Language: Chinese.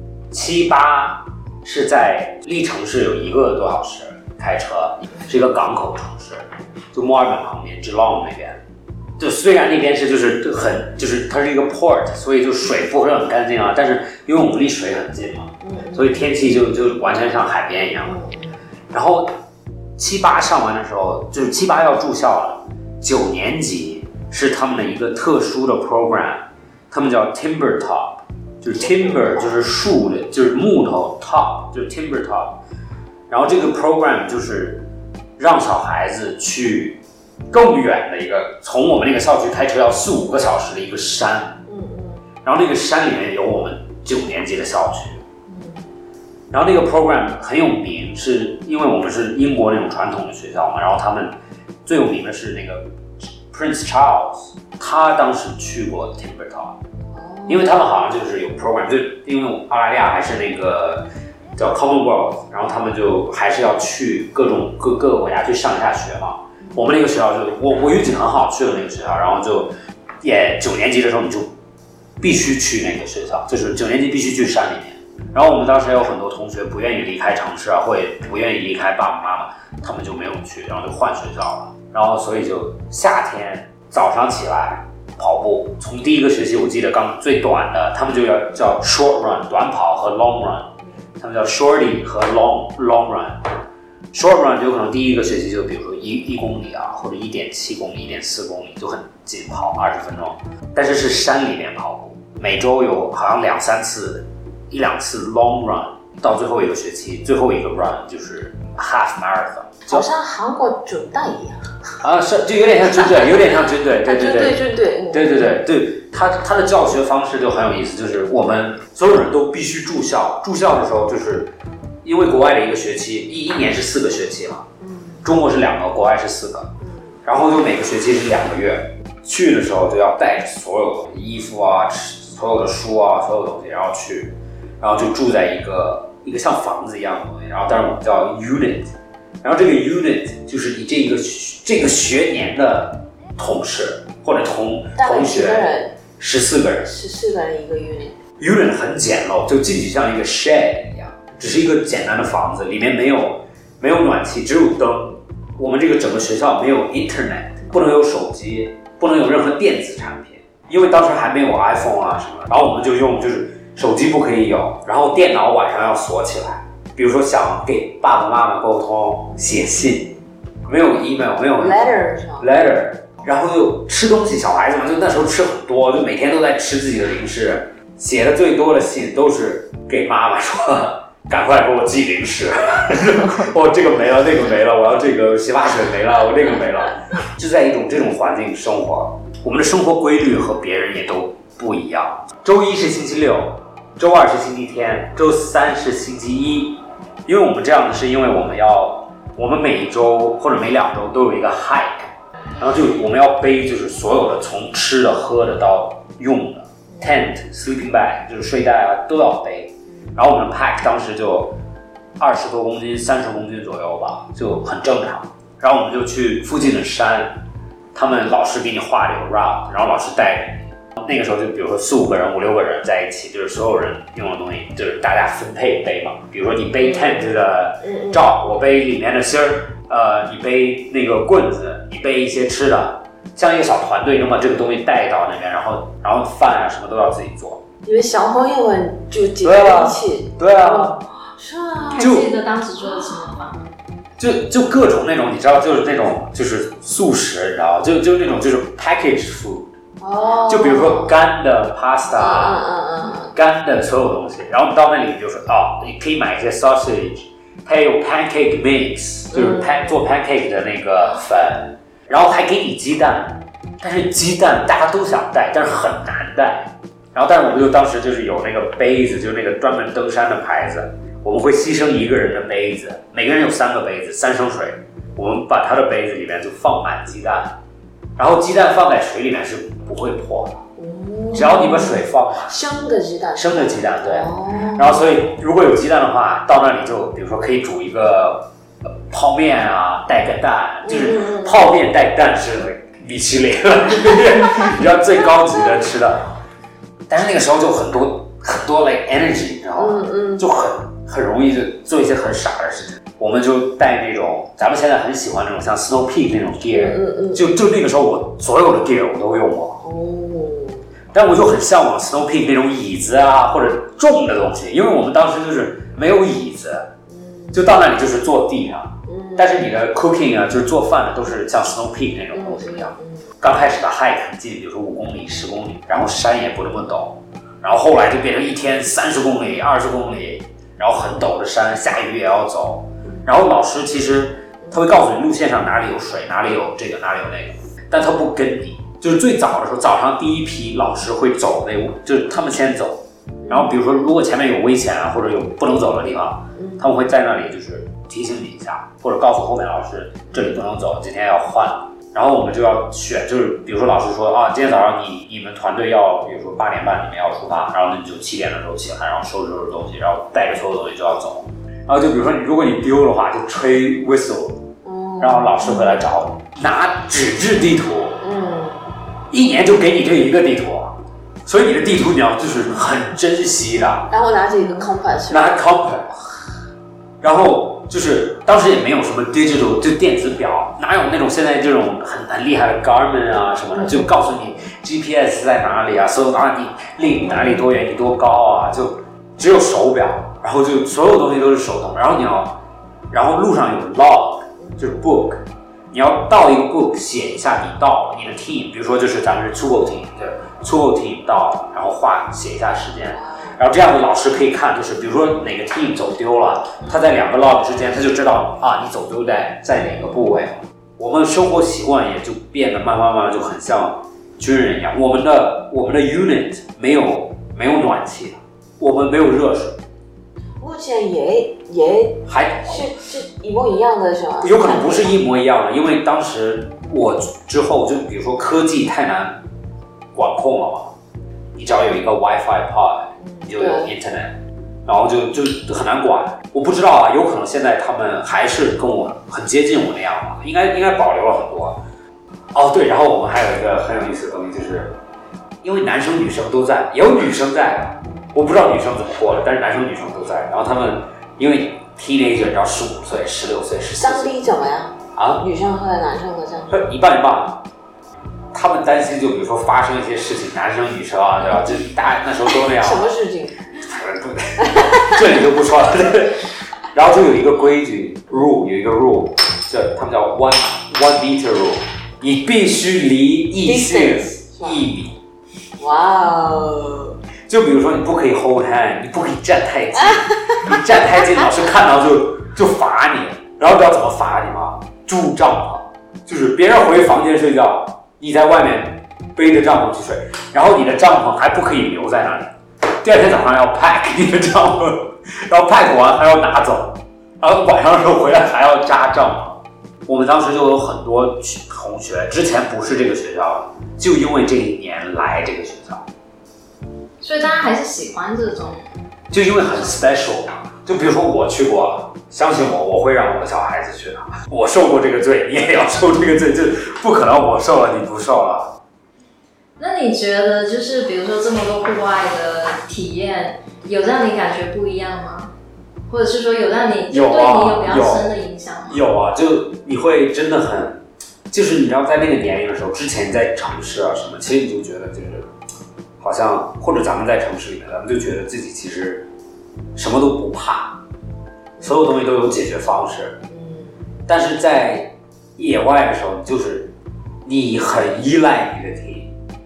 七八是在离城市有一个多小时开车，是一个港口城市，就墨尔本旁边 Geelong 那边。就虽然那边是就是很就是它是一个 port，所以就水不会很干净啊，但是因为我们离水很近嘛，所以天气就就完全像海边一样。然后七八上完的时候，就是七八要住校了。九年级是他们的一个特殊的 program，他们叫 timber top，就是 timber 就是树的，就是木头 top 就是 timber top，然后这个 program 就是让小孩子去更远的一个，从我们那个校区开车要四五个小时的一个山，嗯嗯，然后那个山里面有我们九年级的校区，嗯，然后那个 program 很有名，是因为我们是英国那种传统的学校嘛，然后他们。最有名的是那个 Prince Charles，他当时去过 Timbertop，因为他们好像就是有 program，就因为澳大利亚还是那个叫 Commonwealth，然后他们就还是要去各种各各个国家去上一下学嘛。我们那个学校就我我运气很好去了那个学校，然后就也九年级的时候你就必须去那个学校，就是九年级必须去山里面。然后我们当时有很多同学不愿意离开城市啊，会不愿意离开爸爸妈妈，他们就没有去，然后就换学校了。然后所以就夏天早上起来跑步，从第一个学期我记得刚最短的，他们就要叫 short run 短跑和 long run，他们叫 shorty 和 long long run。short run 就可能第一个学期就比如说一一公里啊，或者一点七公里、一点四公里就很紧跑二十分钟，但是是山里面跑步，每周有好像两三次。一两次 long run，到最后一个学期，最后一个 run 就是 half marathon，好像韩国军队一样。啊，是就有点像军队，有点像军队，对对对，军队，对对对对，他他的教学方式就很有意思，就是我们所有人都必须住校，住校的时候就是因为国外的一个学期一一年是四个学期嘛，嗯，中国是两个，国外是四个，嗯，然后就每个学期是两个月，去的时候就要带着所有的衣服啊，所有的书啊，所有东西，然后去。然后就住在一个一个像房子一样的东西，然后但是我们叫 unit，然后这个 unit 就是你这一个这个学年的同事或者同同学，十四个人，十四个人一个 unit。unit 很简陋，就进去像一个 shed 一样，只是一个简单的房子，里面没有没有暖气，只有灯。我们这个整个学校没有 internet，不能有手机，不能有任何电子产品，因为当时还没有 iPhone 啊什么，然后我们就用就是。手机不可以有，然后电脑晚上要锁起来。比如说想给爸爸妈妈沟通，写信，没有 email，没有 letter 是吗？letter，然后又吃东西，小孩子嘛，就那时候吃很多，就每天都在吃自己的零食。写的最多的信都是给妈妈说，赶快给我寄零食，我 这个没了，那个没了，我要这个洗发水没了，我那个没了，就在一种这种环境生活，我们的生活规律和别人也都不一样。周一是星期六，周二是星期天，周三是星期一。因为我们这样的是因为我们要，我们每一周或者每两周都有一个 hike，然后就我们要背就是所有的从吃的、喝的到用的 tent、sleeping bag 就是睡袋啊都要背，然后我们的 pack 当时就二十多公斤、三十公斤左右吧，就很正常。然后我们就去附近的山，他们老师给你画这个 route，然后老师带着你。那个时候就比如说四五个人、五六个人在一起，就是所有人用的东西，就是大家分配背嘛。比如说你背 tent 的罩，我背里面的芯儿，呃，你背那个棍子，你背一些吃的，像一个小团队，能把这个东西带到那边，然后然后饭啊什么都要自己做。你们小朋友们就几个对啊。一起，对啊，是啊还，就记得当时做的什么吗？就就各种那种，你知道，就是那种就是素食，你知道，就就那种就是 package food，哦，就比如说干的嗯 pasta，、嗯嗯嗯干的所有东西，然后我们到那里你就说哦，你可以买一些 sausage，它也有 pancake mix，就是 pan、做 pancake 的那个粉，然后还给你鸡蛋，但是鸡蛋大家都想带，但是很难带。然后，但是我们就当时就是有那个杯子，就是那个专门登山的牌子，我们会牺牲一个人的杯子，每个人有三个杯子，三升水，我们把他的杯子里面就放满鸡蛋，然后鸡蛋放在水里面是不会破的，嗯，只要你把水放满。生的鸡蛋，生的鸡蛋，对。哦，然后所以如果有鸡蛋的话，到那里就比如说可以煮一个呃泡面啊，带个蛋，就是泡面带蛋是米其林了，比较最高级的吃的。但是那个时候就很多很多 like energy，你知道吗？嗯嗯就很很容易就做一些很傻的事情。我们就带那种咱们现在很喜欢那种像 Snow Peak 那种 gear，、嗯嗯就就那个时候我所有的 gear 我都用过。哦，但我就很向往 Snow Peak 那种椅子啊，或者重的东西，因为我们当时就是没有椅子，就到那里就是坐地上。但是你的 cooking 啊，就是做饭的都是像 Snow Peak 那种东西一样。刚开始的 hike 很近，比如说五公里、十公里，然后山也不那么陡，然后后来就变成一天三十公里、二十公里，然后很陡的山，下雨也要走。然后老师其实他会告诉你路线上哪里有水，哪里有这个，哪里有那个，但他不跟你。就是最早的时候，早上第一批老师会走那，就是他们先走，然后比如说如果前面有危险啊，或者有不能走的地方，他们会在那里就是提醒你一下，或者告诉后面老师这里不能走，今天要换。然后我们就要选，就是比如说老师说啊，今天早上你你们团队要，比如说八点半你们要出发，然后那你就七点的时候起来，然后收拾收拾东西，然后带着所有东西就要走。然后就比如说你如果你丢的话，就吹 whistle，然后老师会来找你，拿纸质地图，嗯，一年就给你这一个地图，所以你的地图你要就是很珍惜的。然后拿着一个 compass，拿 compass，然后就是当时也没有什么 digital 就电子表，哪有那种现在这种很很厉害的 Garmin 啊什么的，就告诉你 GPS 在哪里啊，所有啊你离你哪里多远，你多高啊，就只有手表，然后就所有东西都是手动，然后你要，然后路上有 log 就是 book，你要到一个 book 写一下你到你的 team，比如说就是咱们是 t u b o team，对 t u b o team 到，然后画写一下时间。然后这样的老师可以看，就是比如说哪个 team 走丢了，他在两个 log 之间，他就知道啊，你走丢在在哪个部位。我们生活习惯也就变得慢慢慢慢就很像军人一样。我们的我们的 unit 没有没有暖气，我们没有热水，目前也也还是是一模一样的是吗？有可能不是一模一样的，因为当时我之后就比如说科技太难管控了嘛，你只要有一个 WiFi pod，你就有 Internet，然后就就很难管。我不知道啊，有可能现在他们还是跟我很接近我那样吧，应该应该保留了很多。哦对，然后我们还有一个很有意思的东西，就是因为男生女生都在，也有女生在的，我不知道女生怎么过的，但是男生女生都在。然后他们因为 teenager 你知道十五岁、十六岁、十四相岁比怎么样？啊，女生和男生的相比？一半一半。他们担心，就比如说发生一些事情，男生女生啊，对吧？就大家那时候都那样。什么事情？不，这里就不说了。然后就有一个规矩 rule，有一个 rule，这他们叫 one one meter rule，你必须离异性一米。哇哦，就比如说你不可以 hold hand，你不可以站太近，你站太近老师看到就就罚你。然后你知道怎么罚你吗？住帐篷，就是别人回房间睡觉，你在外面背着帐篷去睡，然后你的帐篷还不可以留在那里，第二天早上要 pack 你的帐篷，然后 pack 完还要拿走，然后晚上的时候回来还要扎帐篷。我们当时就有很多同学，之前不是这个学校的，就因为这一年来这个学校。所以大家还是喜欢这种。就因为很 special 嘛。就比如说我去过了，相信我，我会让我的小孩子去的。我受过这个罪，你也要受这个罪，就不可能我受了你不受了。那你觉得，就是比如说这么多户外的体验，有让你感觉不一样吗？或者是说有让你有啊对你有比较深的影响吗？有啊，就你会真的很，就是你知道在那个年龄的时候，之前在城市啊什么，其实你就觉得就是好像或者咱们在城市里面，咱们就觉得自己其实什么都不怕，所有东西都有解决方式。嗯，但是在野外的时候，就是你很依赖你的体，